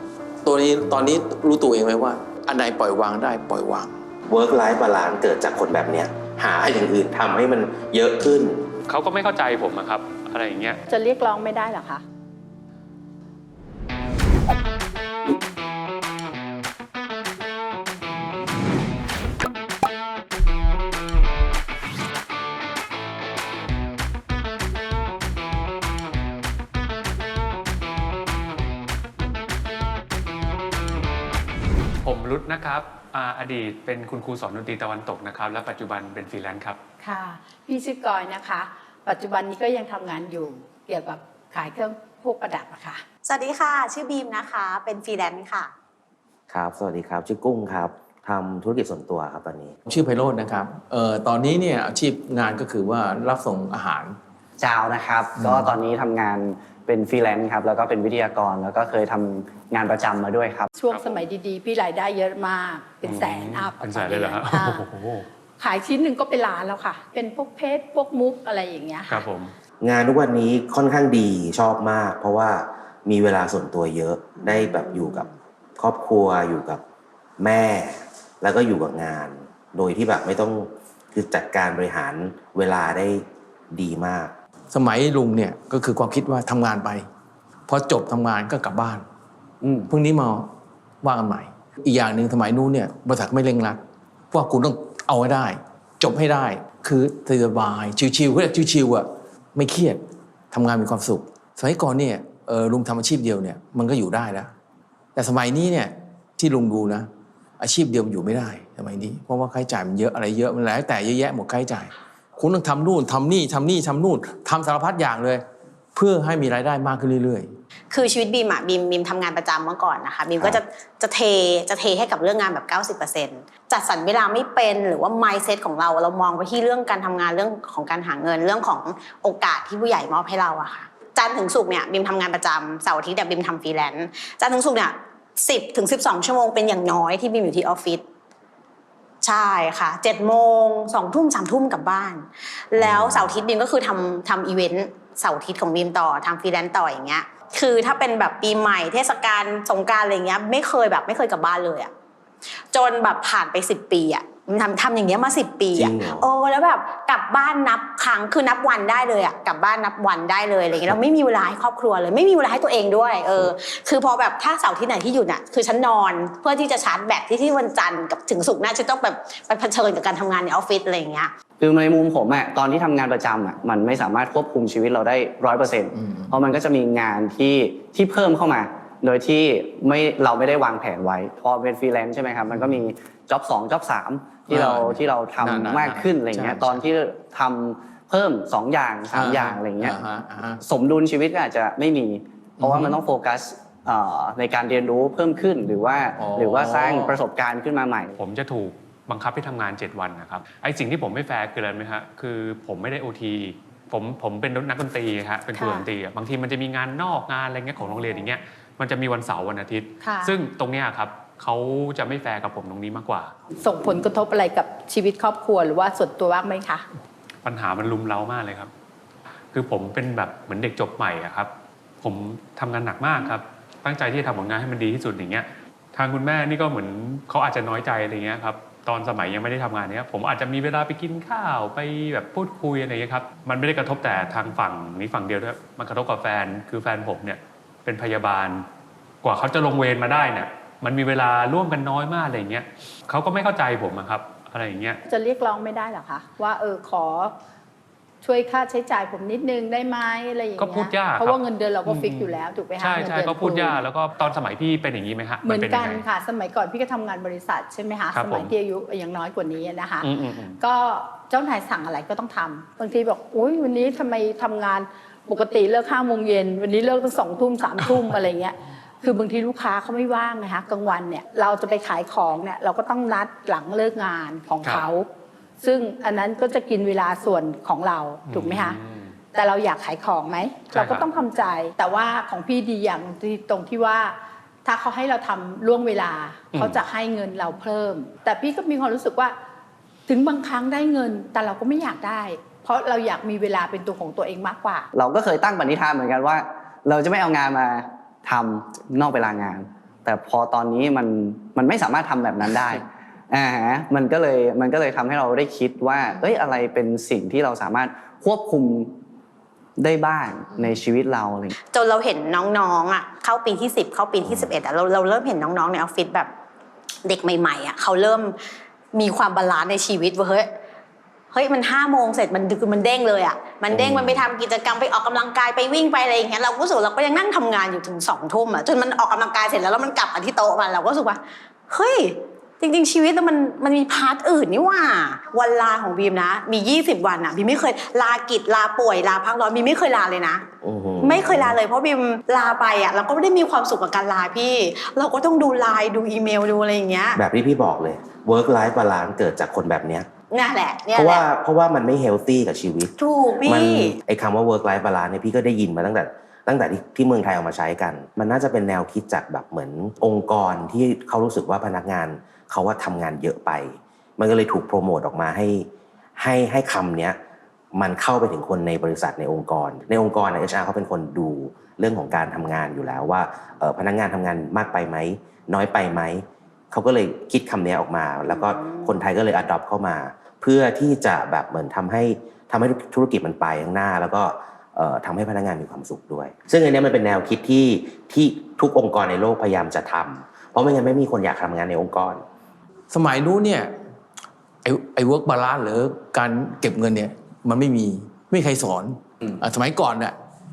ตัวนี้ตอนนี้รู้ตัวเองไหมว่า อันไหนปล่อยวางได้ปล่อยวาง work life balance เกิดจากคนแบบเนี้ยหาอย่างอื่นทำให้มันเยอะขึ้น เขาก็ไม่เข้าใจผมอะครับ อะไรอย่างเงี้ย จะเรียกร้องไม่ได้เหรอคะ นะครับอ่าอดีตเป็นคุณครูสอนดนตรีตะวันตกนะครับ และปัจจุบันเป็นฟรีแลนซ์ครับ ค่ะ พี่ชื่อกอยนะคะ ปัจจุบันนี้ก็ยังทำงานอยู่เกี่ยวกับขายเครื่องพวกประดับอะค่ะ สวัสดีค่ะ ชื่อบีมนะคะ เป็นฟรีแลนซ์ค่ะ ครับ สวัสดีครับ ชื่อกุ้งครับทำธุรกิจส่วนตัวครับตอนนี้ ชื่อไพโรจน์นะครับ เอ่อ ตอนนี้เนี่ยอาชีพงานก็คือว่ารับส่งอาหารจาวนะครับ ก็ตอนนี้ทำงาน เป็นฟรีแลนซ์ครับแล้วก็เป็นวิทยากรแล้วก็เคยทำงานประจำมาด้วยครับ ช่วงสมัยดีๆ พี่รายได้เยอะมากเป็นแสนอัพเป็นแสนเลยเหรอฮะค่ะโอ้โหขายชิ้นหนึ่งก็เป็นล้านแล้วค่ะ เป็นพวกเพชรพวกมุกอะไรอย่างเงี้ยครับผม งานทุกวันนี้ค่อนข้างดีชอบมาก เพราะว่ามีเวลาส่วนตัวเยอะได้แบบอยู่กับครอบครัวอยู่กับแม่ แล้วก็อยู่กับงาน โดยที่แบบไม่ต้องคือจัดการบริหารเวลาได้ดีมาก สมัยลุงเนี่ยก็คือความคิดว่าทำงานไปพอจบทำงานก็กลับบ้านอืพรุ่งนี้มาว่ากันใหม่ อีกอย่างหนึ่งสมัยนู้นเนี่ยบริษัทไม่เร่งรัดเพราะว่าคุณต้องเอาให้ได้ จบให้ได้คือสบายชิวๆเขาเรียกชิวๆอะไม่เครียดทำงานมีความสุข สมัยก่อนเนี่ยลุงทำอาชีพเดียวเนี่ยมันก็อยู่ได้แล้วแต่สมัยนี้เนี่ยที่ลุงดูนะ อาชีพเดียวมันอยู่ไม่ได้สมัยนี้เพราะว่าค่าใช้จ่ายมันเยอะอะไรเยอะมันแล้วแต่เยอะแยะหมดค่าใช้จ่าย คุณต้องทำนู่นทำนี่ทำนี่ทำนู่นทำสารพัดอย่างเลย เพื่อให้มีรายได้มากขึ้นเรื่อยๆ คือชีวิตบีมอะบีมบีมทำงานประจำเมื่อก่อนนะคะบีมก็จะจะเทจะเทให้กับเรื่องงานแบบ 90%จัดสรรเวลาไม่เป็นหรือว่า mindset ของเราเรามองไปที่เรื่องการทำงานเรื่องของการหาเงินเรื่องของโอกาสที่ผู้ใหญ่มอบให้เราอะค่ะจันทร์ถึงศุกร์เนี่ยบีมทำงานประจำเสาร์อาทิตย์เนี่ยบีมทำฟรีแลนซ์จันทร์ถึงศุกร์เนี่ยสิบถึงสิบสองชั่วโมงเป็นอย่างน้อยที่บีมอยู่ที่ออฟฟิศ ใช่ค่ะเจ็ดโมงสองทุ่มสามทุ่มกลับบ้าน แล้วเสาร์อาทิตย์บีมก็คือทำทำอีเวนต์เสาร์อาทิตย์ของบีมต่อทำฟรีแลนซ์ต่ออย่างเงี้ยคือถ้าเป็นแบบปีใหม่เทศกาลสงกรารอะไรเงี้ยไม่เคยแบบไม่เคยกลับบ้านเลยอะจนแบบผ่านไปสิบปีอะ ทำทำอย่างเงี้ยมาสิบปีอะจริงเหรอ โอ้แล้วแบบกลับบ้านนับครั้งคือนับวันได้เลยอะกลับบ้านนับวันได้เลยอะไรเงี้ยเราไม่มีเวลาให้ครอบครัวเลยไม่มีเวลาให้ตัวเองด้วย เออ คือพอแบบถ้าเสาร์ที่ไหนที่หยุดอะคือฉันนอนเพื่อที่จะชาร์จแบตที่ที่วันจันทร์กับถึงศุกร์หน้าฉันต้องแบบไปเผชิญกับการทำงานในออฟฟิศอะไรอย่างเงี้ย คือในมุมผมอะตอนที่ทำงานประจำอะมันไม่สามารถควบคุมชีวิตเราได้ร้อยเปอร์เซ็นต์อืมเพราะมันก็จะมีงานที่ที่เพิ่มเข้ามา โดยที่ไม่เราไม่ได้วางแผนไว้ พอเป็นฟรีแลนซ์ใช่ไหมครับ มันก็มีจ็อบสองจ็อบสามที่เราอ่าที่เราทำนั่นๆๆมากขึ้นอะไรเงี้ยใช่ตอนที่ทำเพิ่มสองอย่างสามอย่างอะไรเงี้ยาฮะอ่าฮะสมดุลชีวิตก็อาจจะไม่มี เพราะว่าอือฮึมันต้องโฟกัสเอ่อในการเรียนรู้เพิ่มขึ้นหรือว่าอ๋อหรือว่าสร้างประสบการณ์ขึ้นมาใหม่ ผมจะถูกบังคับให้ทำงาน 7 วันนะครับไอ้สิ่งที่ผมไม่แฟร์คืออะไรไหมฮะคือผมไม่ได้โอทีผมผมเป็นนักดนตรีฮะเป็นครูค่ะดนตรีอะบางทีมันจะมีงานนอกงานอะไรเงี้ยของโรงเรียนอย่างเงี้ย มันจะมีวันเสาร์วันอาทิตย์ ค่ะ ซึ่งตรงเนี้ยครับเขาจะไม่แฟร์กับผมตรงนี้มากกว่า ส่งผลกระทบอะไรกับชีวิตครอบครัวหรือว่าส่วนตัวบ้างไหมคะ ปัญหามันลุมเร้ามากเลยครับ คือผมเป็นแบบเหมือนเด็กจบใหม่อะครับ ผมทำงานหนักมากครับ ตั้งใจที่จะทำผลงานให้มันดีที่สุดอย่างเงี้ย ทางคุณแม่นี่ก็เหมือนเขาอาจจะน้อยใจอะไรเงี้ยครับ ตอนสมัยยังไม่ได้ทำงานเนี้ย ผมอาจจะมีเวลาไปกินข้าวไปแบบพูดคุยอะไรเงี้ยครับ มันไม่ได้กระทบแต่ทางฝั่งนี้ฝั่งเดียวด้วย มันกระทบกับแฟน คือแฟนผมเนี่ย เป็นพยาบาล กว่าเขาจะลงเวรมาได้เนี่ยมันมีเวลาร่วมกันน้อยมากอะไรเงี้ยเขาก็ไม่เข้าใจผมอะครับ อะไรอย่างเงี้ยจะเรียกร้องไม่ได้เหรอคะว่าเออขอช่วยค่าใช้จ่ายผมนิดนึงได้ไหมอะไรอย่างเงี้ยก็พูดยากครับเพราะว่าเงินเดือนเราก็ฟิกอยู่แล้วถูกไหมคะใช่เงินใช่เดือนก็พูดครูยากแล้วก็ตอนสมัยพี่เป็นอย่างนี้ไหมฮะเหมือนป็กันยังไงค่ะ สมัยก่อนพี่ก็ทำงานบริษัทใช่ไหมคะครับสมัยผมที่อายุยังน้อยกว่านี้นะคะอืมอืมอืมก็เจ้านายสั่งอะไรก็ต้องทำบางทีบอกอุ้ยวันนี้ทำไมทำงาน ปกติเลิกห้าโมงเย็นวันนี้เลิกตั้งสองทุ่มสามทุ่มอะไรเงี้ยคือบางทีลูกค้าเขาไม่ว่างนะคะกลางวันเนี่ยเราจะไปขายของเนี่ยเราก็ต้องนัดหลังเลิกงานของเขา ซึ่งอันนั้นก็จะกินเวลาส่วนของเราถูกไหมคะอืมแต่เราอยากขายของไหมใช่เราก็ครับต้องทำใจ แต่ว่าของพี่ดีอย่างที่ตรงที่ว่า ถ้าเขาให้เราทำล่วงเวลาเขาจะให้เงินเราเพิ่ม แต่พี่ก็มีความรู้สึกว่า ถึงบางครั้งได้เงิน แต่เราก็ไม่อยากได้พ เพราะเราอยากมีเวลาเป็นตัวของตัวเองมากกว่า เราก็เคยตั้งปณิธานเหมือนกันว่า เราจะไม่เอางานมาทำนอกเวลางาน แต่พอตอนนี้มันมันไม่สามารถทำแบบนั้นได้อ่าฮะมันก็เลยมันก็เลยทำให้เราได้คิดว่า เอ้ยอะไรเป็นสิ่งที่เราสามารถควบคุมได้บ้างในชีวิตเราอะไรอย่างเงี้ยจนเราเห็นน้องๆอะเข้าปีที่ 10 เข้าปีที่ 11อะเราเราเริ่มเห็นน้องๆในออฟฟิศแบบเด็กใหม่ๆอะเขาเริ่มมีความบาลานซ์ในชีวิตว่าเฮ้ย เฮ้ยมันห้าโมงเสร็จมันดึกมันเด้งเลยอะมันเด้งมันไปทำกิจกรรมไปออกกำลังกายไปวิ่งไปอะไรอย่างเงี้ยเราก็รู้สึกว่าเราก็ยังนั่งทำงานอยู่ถึงสองทุ่มอะจนมันออกกำลังกายเสร็จแล้วแล้วมันกลับมาที่โต๊ะมันเราก็รู้สึกว่าเฮ้ยจริงๆ ชีวิตมันมันมีพาร์ทอื่นนี่หว่า วันลาของบีมนะ มี 20 วันอะบีมไม่เคยลากิจลาป่วยลาพักร้อนบีมไม่เคยลาเลยนะอื้อหือไม่เคยลาเลยเพราะบีมลาไปอะเราก็ไม่ได้มีความสุขกับการลาพี่ เราก็ต้องดูไลน์ดูอีเมลดูอะไรอย่างเงี้ยแบบที่พี่บอกเลย work life balance เกิดจากคนแบบเนี้ย นั่นแหละเนี่เพยราะแหว่าละเพราะว่ามันไม่ healthy กับชีวิต ถูกมันพี่ไอ้คำว่า work life balance เนี่ยพี่ก็ได้ยินมาตั้งแต่ตั้งแต่ที่ที่เมืองไทยเอามาใช้กัน มันน่าจะเป็นแนวคิดจากแบบเหมือนองค์กรที่เขารู้สึกว่าพนักงานเขาว่าทำงานเยอะไป มันก็เลยถูกโปรโมทออกมาให้ให้ให้คำเนี้ยมันเข้าไปถึงคนในบริษัทในองค์กร ในองค์กรเอชอาร์เขาเป็นคนดูเรื่องของการทำงานอยู่แล้วว่าเอ่อพนักงานทำงานมากไปไหมน้อยไปไหม เขาก็เลยคิดคำนี้ออกมา แล้วก็คนไทยก็เลยอดอปเข้ามา เพื่อที่จะแบบเหมือนทำให้ทำให้ธุรกิจมันไปข้างหน้า แล้วก็เอ่อทำให้พนักงานมีความสุขด้วย ซึ่งอันเนี้ยมันเป็นแนวคิดที่ที่ทุกองค์กรในโลกพยายามจะทำเพราะไม่งั้นไม่มีคนอยากทำงานในองค์กร สมัยนู้นเนี่ยไอ้ไอ้เวิร์กบาลานซ์หรือการเก็บเงินเนี่ยมันไม่มีไม่มีใครสอนอะสมัยก่อนเนี่ย